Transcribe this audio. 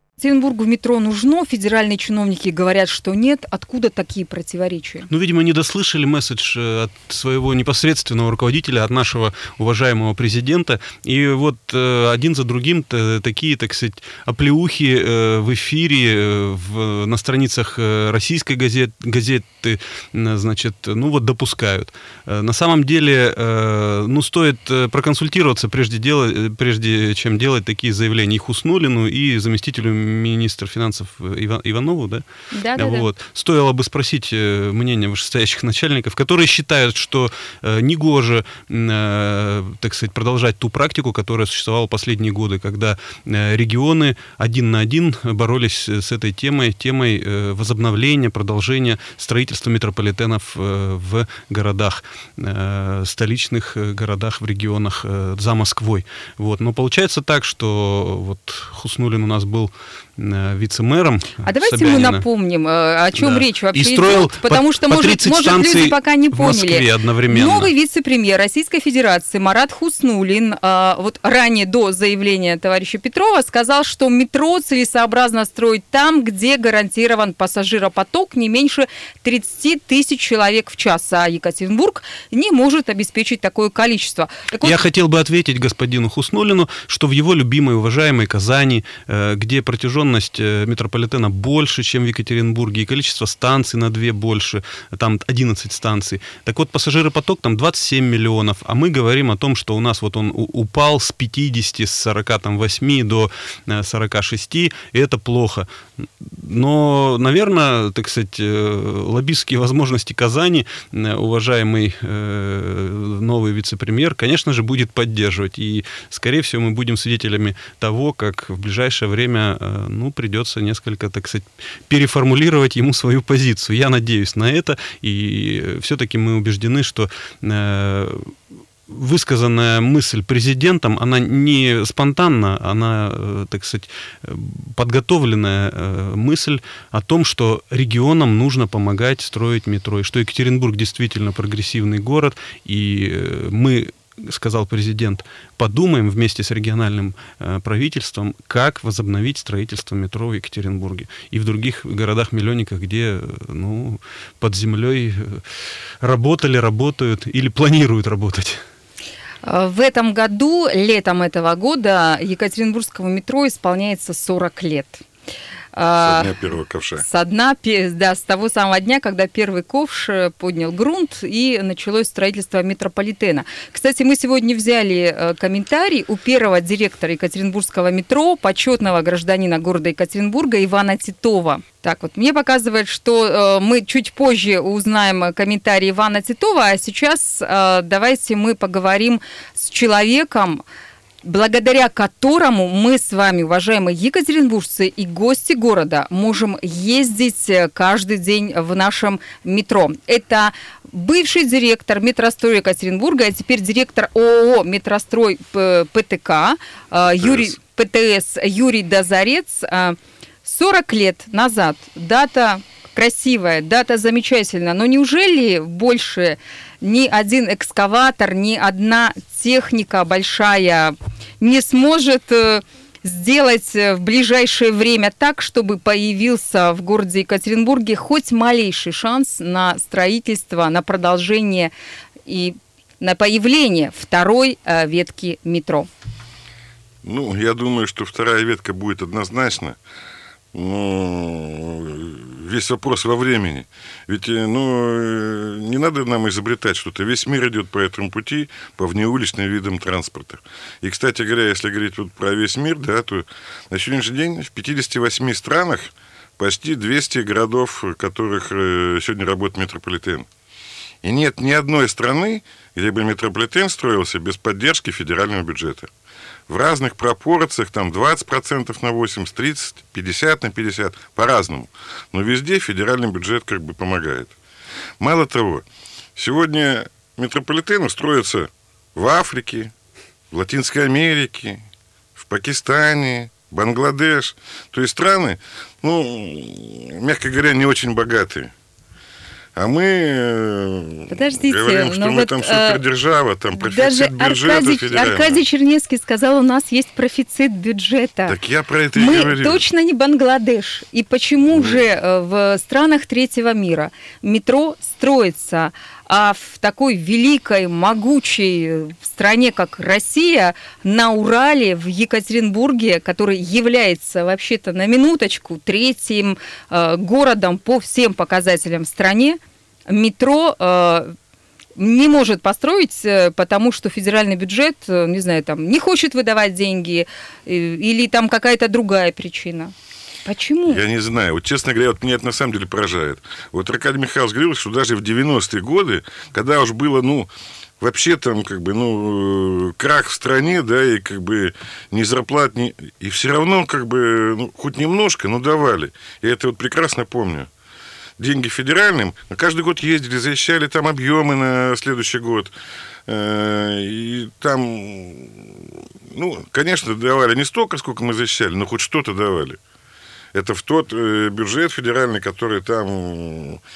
Екатеринбургу метро нужно, федеральные чиновники говорят, что нет. Откуда такие противоречия? Ну, видимо, не дослышали месседж э, от своего непосредственного руководителя, от нашего уважаемого президента. И вот э, один за другим такие, так сказать, оплеухи э, в эфире, в, на страницах российской газет, газеты, значит, ну вот допускают. На самом деле, ну, стоит проконсультироваться прежде, дела, прежде чем делать такие заявления и Хуснулину, и заместителю министр финансов Иван, Иванову, да? Да, да, вот. да. Стоило бы спросить э, мнение вышестоящих начальников, которые считают, что э, негоже, э, так сказать, продолжать ту практику, которая существовала последние годы, когда регионы один на один боролись с этой темой, темой возобновления, продолжения строительства метрополитенов в городах, столичных городах, в регионах за Москвой. Вот. Но получается так, что вот Хуснулин у нас был вице-мэром. А давайте Собянина. мы напомним, э, о чем да. речь вообще и строил идет, потому по, что, по может, может люди пока не поняли. В Москве одновременно. Новый вице-премьер Российской Федерации Марат Хуснулин э, вот ранее до заявления товарища Петрова сказал, что метро целесообразно строить там, где гарантирован пассажиропоток не меньше 30 тысяч человек в час, а Екатеринбург не может обеспечить такое количество. Так вот... Я хотел бы ответить господину Хуснулину, что в его любимой, уважаемой Казани, где протяженность протяженность метрополитена больше, чем в Екатеринбурге, и количество станций на две больше, там 11 станций. Так вот, пассажиропоток там 27 миллионов, а мы говорим о том, что у нас вот он упал с 50, с 48 до 46, и это плохо. Но, наверное, так сказать, лоббистские возможности Казани, уважаемый новый вице-премьер, конечно же, будет поддерживать. И, скорее всего, мы будем свидетелями того, как в ближайшее время, э, ну, придется несколько, так сказать, переформулировать ему свою позицию. Я надеюсь на это, и все-таки мы убеждены, что э, высказанная мысль президентом, она не спонтанна, она, э, так сказать, подготовленная мысль о том, что регионам нужно помогать строить метро, и что Екатеринбург действительно прогрессивный город, и мы сказал президент, подумаем вместе с региональным э, правительством, как возобновить строительство метро в Екатеринбурге и в других городах-миллионниках, где э, ну, под землей э, работали, работают или планируют работать. В этом году, летом этого года, Екатеринбургского метро исполняется 40 лет. Со дня первого ковша. Со дна, да, с того самого дня, когда первый ковш э, поднял грунт и началось строительство метрополитена. Кстати, мы сегодня взяли э, комментарий у первого директора Екатеринбургского метро, почетного гражданина города Екатеринбурга Ивана Титова. Так вот, мне показывает, что э, мы чуть позже узнаем комментарий Ивана Титова, а сейчас э, давайте мы поговорим с человеком, благодаря которому мы с вами, уважаемые екатеринбуржцы и гости города, можем ездить э, каждый день в нашем метро. Это бывший директор метрострой Екатеринбурга, а теперь директор ООО «Метрострой ПТК» э, Юрий, ПТС Юрий Дозарец. 40 э, лет назад дата красивая, дата замечательная, но неужели больше ни один экскаватор, ни одна техника большая не сможет э, сделать э, в ближайшее время так, чтобы появился в городе Екатеринбурге хоть малейший шанс на строительство, на продолжение и на появление второй э, ветки метро? Ну, я думаю, что вторая ветка будет однозначно. Но весь вопрос во времени. Ведь э, ну, э, не надо нам изобретать что-то. Весь мир идет по этому пути, по внеуличным видам транспорта. И, кстати говоря, если говорить вот про весь мир, да, то на сегодняшний день в 58 странах почти 200 городов, в которых э, сегодня работает метрополитен. И нет ни одной страны, где бы метрополитен строился без поддержки федерального бюджета в разных пропорциях, там 20% на 80, 30, 50 на 50, по-разному. Но везде федеральный бюджет как бы помогает. Мало того, сегодня метрополитены строятся в Африке, в Латинской Америке, в Пакистане, Бангладеш. То есть страны, ну, мягко говоря, не очень богатые. А мы э, Подождите, говорим, что мы вот, там э, супердержава, там профицит даже бюджета Аркадий, Аркадий Чернецкий сказал, у нас есть профицит бюджета. Так я про это мы и говорю. Мы точно не Бангладеш. И почему мы... же э, в странах третьего мира метро строится, а в такой великой, могучей стране, как Россия, на Урале, в Екатеринбурге, который является вообще-то на минуточку третьим э, городом по всем показателям в стране, метро э, не может построить, э, потому что федеральный бюджет, э, не знаю, там не хочет выдавать деньги или там какая-то другая причина. Почему? Я не знаю. Вот, честно говоря, вот меня это на самом деле поражает. Вот Аркадий Михайлович говорил, что даже в 90-е годы, когда уж было, ну, вообще там, как бы, ну, крах в стране, да, и как бы ни зарплат, ни... И все равно, как бы, ну, хоть немножко, но давали. Я это вот прекрасно помню. Деньги федеральным, каждый год ездили, защищали там объемы на следующий год. Э, и там, ну, конечно, давали не столько, сколько мы защищали, но хоть что-то давали. Это в тот э, бюджет федеральный, который там...